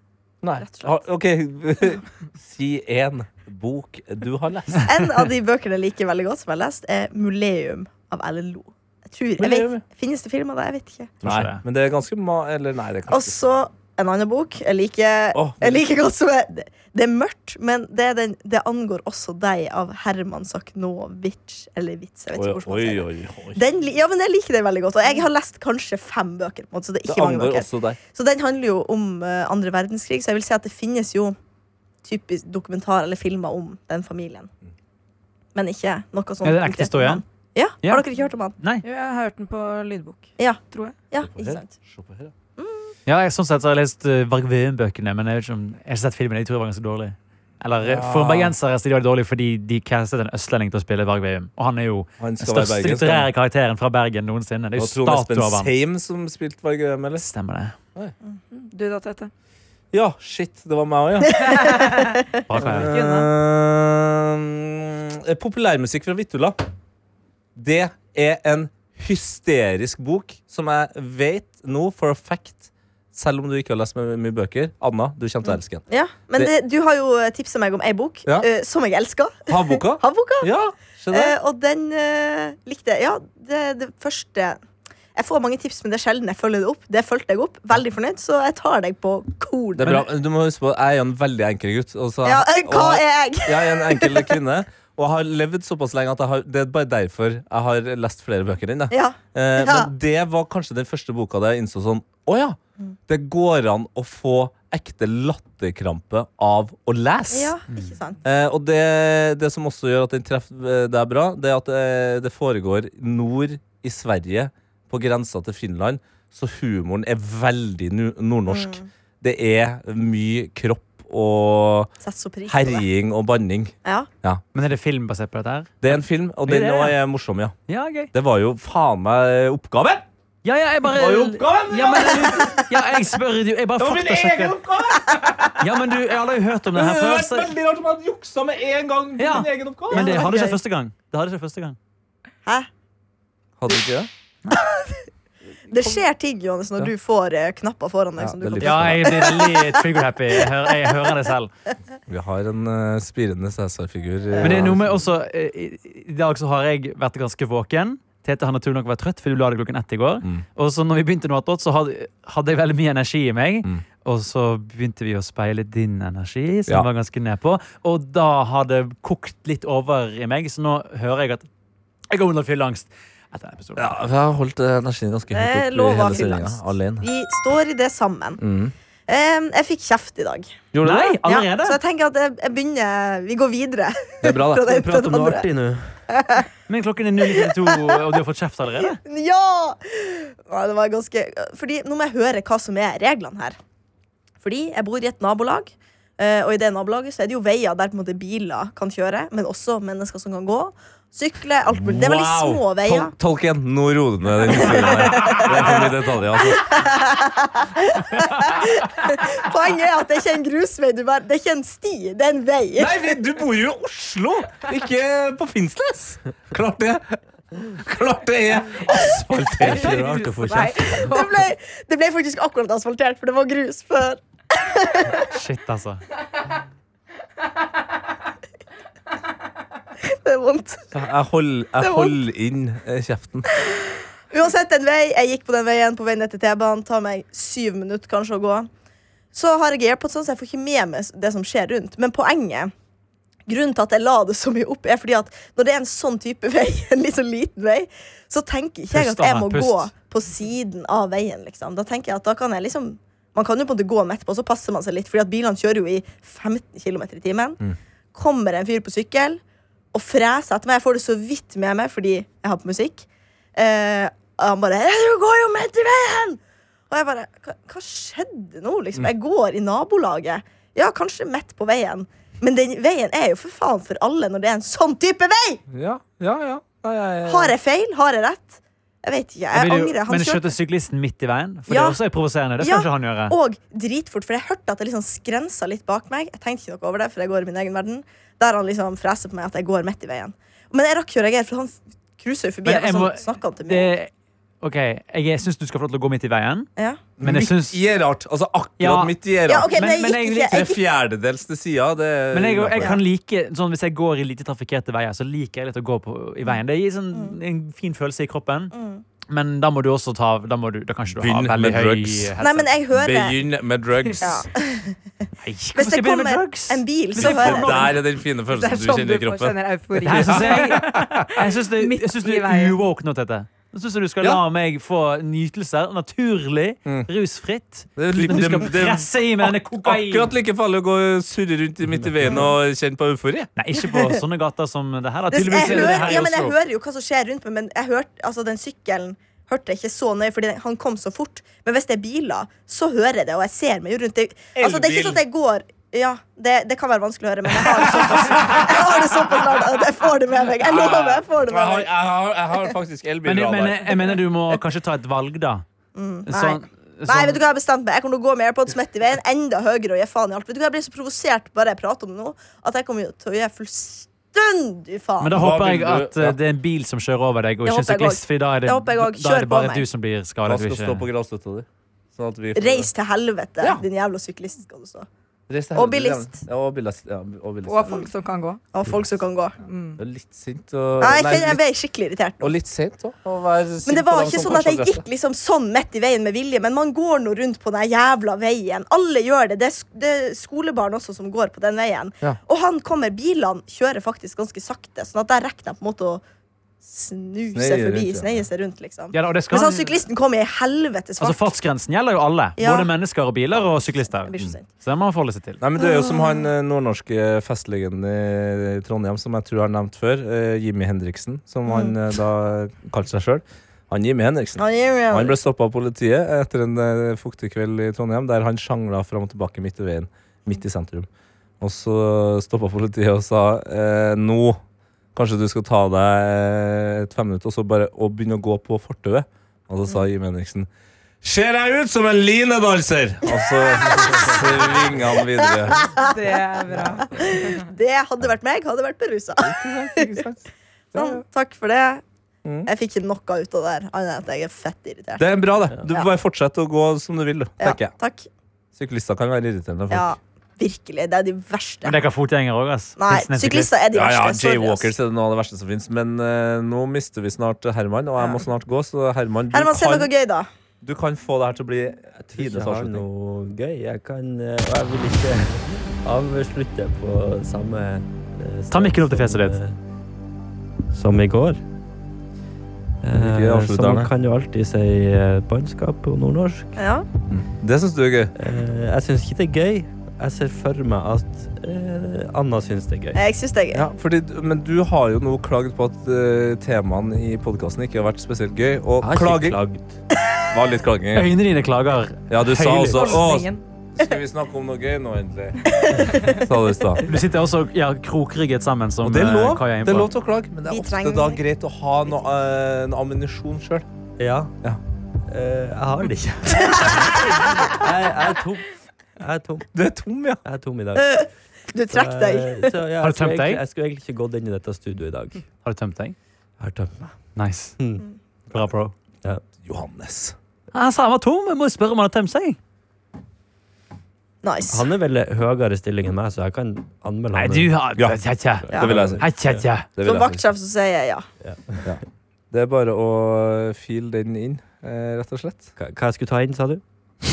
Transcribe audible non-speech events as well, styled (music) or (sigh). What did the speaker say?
Nei. Rett Ah, og OK, (laughs) si én bok du har lest. En av de bøkene jeg liker veldig godt, som jeg har lest, er Muleum av Ellen Lo. Jeg tror, jeg vet, Muleum, finnes det film av det? Jeg vet ikke. Nei, Tror ikke det. men det er ganske ma... Eller nei, det kan Og så en annen bok jeg liker, Åh. jeg liker godt som er Det er mørkt, men det, er den, det angår også deg, av Herman Sakhnowitz. Eller Witz, jeg vet Oi, ikke hvordan man oi, sier det. oi. oi. Den, li- ja, men jeg liker den veldig godt. Og jeg har lest kanskje fem bøker. på en måte, så det er Det ikke mange angår bøker. også deg. Så den handler jo om eh, andre verdenskrig, så jeg vil si at det finnes jo typisk dokumentar eller filmer om den familien. Men ikke noe sånt. Er det en ekte konkret om historie? han. Ja, Ja. Har dere ikke hørt om han? Nei. Jo, jeg har hørt den på lydbok. Ja. Tror jeg. Ja, Se på ikke her. sant? Se på her, ja. Ja, jeg, sånn sett så har jeg lest uh, Vargveum-bøkene, men jeg, vet ikke om, jeg har ikke sett filmen. Jeg tror det var ganske dårlig. Eller eh, For bergensere så er det dårlig fordi de castet en østlending til å spille Vargveum. Og han er jo Han den skal være største bergensk. litterære karakteren fra Bergen noensinne. Det Det er var jo Trond statue Espen av ham. Seim som spilte Vargøyem, eller? Stemmer det. Du da, Tete? Ja, shit, det var meg òg, ja. Bra (laughs) karakter. Ikke Eh, populærmusikk fra Vittula. Det er en hysterisk bok som jeg vet nå for a fact, selv om du ikke har lest mye, mye bøker. Anna, du kommer til å elske den. Ja, men det, Det- du har jo tipsa meg om ei bok Ja. eh, som jeg elsker. (laughs) Havboka? Havboka. Ja, skjønner jeg. Eh, og den eh, likte jeg. Ja, det, det første Jeg får mange tips, men det er sjelden jeg følger det opp. Det fulgte jeg opp. Veldig fornøyd, så jeg tar deg på Det kornet. er bra. Du må huske på at jeg er jo en veldig enkel gutt. Og så, Ja, eh, hva og- er jeg? Jeg er en enkel kvinne. Og jeg har levd såpass lenge at jeg har, det er bare derfor jeg har lest flere bøker enn deg. Ja. Eh, Ja. Men det var kanskje den første boka der jeg innså sånn Å ja! Det går an å få ekte latterkrampe av å lese. ja, ikke sant? Eh, og det, det som også gjør at den treffer eh, deg bra, det er at eh, det foregår nord i Sverige, på grensa til Finland, så humoren er veldig nu- nordnorsk. Det er mye kropp og Setter så pris på det. herjing og banning. Ja. Men er det film basert på dette her? Det er en film, og Er den det det? også er morsom, ja. Ja, gøy. Det var jo faen meg oppgaven! Ja, ja, jeg bare Det var jo oppgaven, ja, men, jeg- ja, jeg spør jo Jeg bare faktasjekker. oppgave! (laughs) Ja, men du, jeg har aldri hørt om det her før. Så, rart om han juksa med en gang Ja. din egen oppgave. men det hadde Gøy. ikke første gang. Det hadde ikke første gang. Hæ? Hadde du ikke det? Det skjer ting, Johannes, når Ja. du får eh, knapper foran deg. Ja, som det du kan lyder trykke Ja, jeg blir veldig trigger happy. Jeg hører, jeg hører det selv. Vi har en eh, spirende Cæsar-figur. Men det er noe sånn. med også eh, I i dag så har jeg vært ganske våken. Tete har naturlig nok vært trøtt, for du la deg klokken ett i går. Mm. Og så når vi begynte noe attåt, så hadde, hadde jeg veldig mye energi i meg. Mm. Og så begynte vi å speile din energi, som Ja. var ganske nedpå. Og da har det kokt litt over i meg, så nå hører jeg at jeg går under fylleangst. Etter denne episoden. Ja, vi har holdt eh, energien ganske Det høyt opp i lover hele sendinga. fyllangst. Alene. Vi står i det sammen. Mm. Em, jeg fikk kjeft i dag. Gjorde Nei, du det? allerede? så jeg tenker at jeg, jeg begynner Vi går videre. Det er bra, Fra det. den til Prat den om noe andre. artig nå. Men klokken er 0.02, og du har fått kjeft allerede? Ja! Nei, det var ganske Fordi Nå må jeg høre hva som er reglene her. Fordi jeg bor i et nabolag, eh, og i det nabolaget så er det jo veier der på en måte biler kan kjøre, men også mennesker som kan gå, sykle, alt mulig. Det er veldig små veier. Tol Tolkien, nå roer du ned den historien der. Det er for mye detaljer, altså. Poenget er at det er ikke en grusvei. Du bare, det er ikke en sti, det er en vei. (laughs) Nei, men du bor jo i Oslo, ikke på Finnsnes! Klart det. Klart det er Det er asfaltert. ikke rart å få Nei. kjeft. (laughs) Det ble, det ble faktisk akkurat asfaltert, for det var grus før. (laughs) Shit, altså. Det er vondt. Jeg holder jeg Det er vondt. holder inn eh, kjeften. Uansett en vei, jeg gikk på den veien på vei ned til T-banen. Tar meg syv minutter kanskje å gå. Så har jeg airpods, sånn, så jeg får ikke med meg det som skjer rundt. Men poenget Grunnen til at jeg la det så mye opp, er fordi at når det er en sånn type vei, (laughs) en litt sånn liten vei, så tenker ikke jeg Pust, at jeg Anna, må pust. gå på siden av veien, liksom. Da tenker jeg at da kan jeg liksom Man kan jo på en måte gå midt på, og så passer man seg litt, fordi at bilene kjører jo i 15 km i timen. Mm. Kommer en fyr på sykkel og freser etter meg. Jeg får det så vidt med meg fordi jeg har på musikk. Eh, og han bare 'Du går jo midt i veien!' Og jeg bare Hva, hva skjedde nå, liksom? Jeg går i nabolaget. Ja, kanskje midt på veien. Men den veien er jo for faen for alle når det er en sånn type vei! Ja, ja, ja. Nei, jeg, Har jeg feil? Har jeg rett? Jeg vet ikke. Jeg Men vil du- angrer. Men Han kjørte skjøtte syklisten midt i veien? For Ja. det også er provoserende. Det skal Ja, ikke han gjøre. Og dritfort, for jeg hørte at det liksom skrensa litt bak meg. Jeg tenkte ikke noe over det, for jeg går i min egen verden. Der han liksom freser på meg at jeg går midt i veien. Men jeg rakk jo å reagere, for han cruiser jo forbi. Men og jeg så må- snakket han til meg. Det, OK, jeg syns du skal få lov til å gå midt i veien, Ja. men jeg syns Midt i er rart. Altså akkurat Ja. midt i er Ja, rart. ok, men, Men- men jeg jeg gikk likte ikke. Tre Jeg gikk, fjerdedels til sida, det er Men jeg, jeg innenfor. kan like, sånn, Hvis jeg går i lite trafikkerte veier, så liker jeg litt å gå på, i Mm. veien. Det gir sånn, en fin følelse i kroppen. Men da må du også ta Da, må du, da kan ikke du ha Begynn med veldig høy drugs. helse. nei, men jeg hører Begynn med drugs. (laughs) ja. Nei, hvorfor Hvis skal det jeg begynne med kommer drugs? en bil, Hvis så jeg får hører noe- jeg. Der er den fine Det følelsen er du sånn kjenner du i får kroppen. kjenne eufori. Det her syns jeg Jeg syns det, Midt jeg synes det i veien. er uwoke nå, Tete. Jeg syns du skal Ja. la meg få nytelser. Naturlig, Mm. rusfritt. Det er litt- Men du skal det- det- presse i meg denne kokain. Akkurat like farlig å gå og surre rundt i midt i veien og kjenne på eufori. Nei, ikke på sånne gater som det her. Da. Det- Tydeligvis Jeg er det hører, her i ja, men jeg Oslo. hører jo hva som skjer rundt meg, men jeg hørte, altså, den sykkelen hørte jeg ikke så nøye, fordi den- han kom så fort. Men hvis det er biler, så hører jeg det, og jeg ser meg jo rundt. Det, altså, det er ikke sånn at jeg går ja, det, det kan være vanskelig å høre, men jeg har det såpass, (laughs) jeg har det såpass langt at jeg får det med meg. Jeg lover, jeg får det Jeg med har, meg. jeg har, jeg (laughs) har faktisk elbil. Men jeg Radar. mener, jeg mener du må kanskje ta et valg, da. Sånn- Mm, Nei, sånn- vet du hva jeg har bestemt meg? Jeg kommer til å gå med AirPods midt i veien, enda høyere og gi faen i alt. Vet du hva, Jeg blir så provosert bare jeg prater om det nå, at jeg kommer jo til å gi fullstendig faen. Men da Hva håper vil jeg du- at eh, ja. det er en bil som kjører over deg, og Det ikke en håper jeg syklist. også. For da er det, Det håper jeg også. da er Kjør det på bare meg. du som blir Hva skal skadet. og stå på Ikke... gravstøtta di? Sånn at vi får- Reis til helvete, Ja. din jævla syklist, skal du stå. Reis til Og helvete, bilist. Ja, og bilist. Ja, og bilist. Og folk som kan gå. Og folk som kan gå. Det er Litt sint og Nei, jeg, nei, kjenner- litt, jeg ble skikkelig irritert nå. Og litt sent òg. Men Men det var ikke sånn at jeg gikk liksom sånn midt i veien med vilje, men man går nå rundt på den jævla veien. Alle gjør det. Det er, sk det er skolebarn også som går på den veien. Ja. Og han kommer, bilene kjører faktisk ganske sakte, sånn at der rekker de på en måte å snu Sneie seg forbi, rundt, ja. sneie seg rundt, liksom. Ja, da, og det Hvis skal... han syklisten kommer i helvetes Altså, fart fartsgrensen gjelder jo alle. Ja. Både mennesker og biler og syklister. Jeg blir så sint. Så det må man forholde seg til. Nei, men Du er jo som han eh, nordnorske festlegenden i Trondheim som jeg tror jeg har nevnt før. eh, Jimmy Henriksen, som han eh, da kalte seg sjøl. Han Jimmy Henriksen. Han gjør jo- Han ble stoppa av politiet etter en eh, fuktig kveld i Trondheim, der han sjangla fram og tilbake midt i veien, midt i sentrum. Og så stoppa politiet og sa eh, nå kanskje du skal ta deg eh, et fem minutter og så bare og begynne å gå på fortauet. Og så sa Jim Henriksen Ser jeg ut som en linedanser? Og så svinga han videre. Det er bra. Det hadde vært meg, hadde vært berusa. (laughs) Sånn, takk for det. Jeg fikk ikke noe ut av det her, annet enn at jeg er fett irritert. Det er bra, det. Du Ja. bare fortsett å gå som du vil, du, Ja, tenker jeg. takk. Syklister kan være irriterende. folk. Ja, virkelig. Det er de verste. Men det kan fotgjengere òg, ass. Nei, Hilsen en syklist. syklister er de Ja, verste. ja, Sorry, altså. ass. Jaywalkers er det noe av det verste som fins. Men eh, nå mister vi snart Herman, og jeg må snart gå. Så Herman, du, Herman, se noe kan, gøy, da. du kan få det her til å bli Jeg tidenes har avslutning. noe gøy. Jeg kan eh, Og jeg vil ikke (laughs) avslutte på samme eh, Ta mikken opp til sted fjeset ditt. som, eh, Som i går. Ikke Eh, avslutte så man den, kan jo alltid si eh, bannskap på nordnorsk. Ja. Det syns du er gøy. Eh, jeg syns ikke det er gøy. Jeg ser for meg at eh, Anna syns det er gøy. Jeg syns det er gøy. Ja, fordi, men du har jo nå klagd på at eh, temaene i podkasten ikke har vært spesielt gøy. Og Jeg har ikke klaging klagd. var litt klaging. ja. Øynene dine klager. Ja, du sa Høylytt. også Å, Holdningen. skal vi snakke om noe gøy nå, egentlig? (laughs) Sa du i stad. Du sitter også og ja, krokrygget sammen, som Og det er, eh, lov, Kaja er det er inne lov på. til å klage, men det Vi er ofte trenger- da greit å ha noe, eh, noe ammunisjon sjøl. Ja. Ja. Eh, jeg har det ikke. jeg, jeg er tom. Jeg er tom. Du er tom, ja. Jeg er tom i dag. Eh, Du trekk deg. Så, så, ja, Har du jeg skulle tømt deg? egentlig- Jeg skulle egentlig ikke gått inn i dette studioet i dag. Jeg Har du tømt deg? har tømt meg. Nice. Mm. Bra, bro. Johannes. Han sa han var tom. Jeg må jo spørre om han har tømt seg. Nice. Han er vel høyere stilling enn meg, så jeg kan anmelde Nei, han. du har Ja. Tja, tja. Ja. Det vil jeg si. Hei, tja, tja. Det vil Som jeg si. vaktsjef så sier jeg ja. Det er bare å file den inn, eh, rett og slett. Hva, hva jeg skulle ta inn, sa du?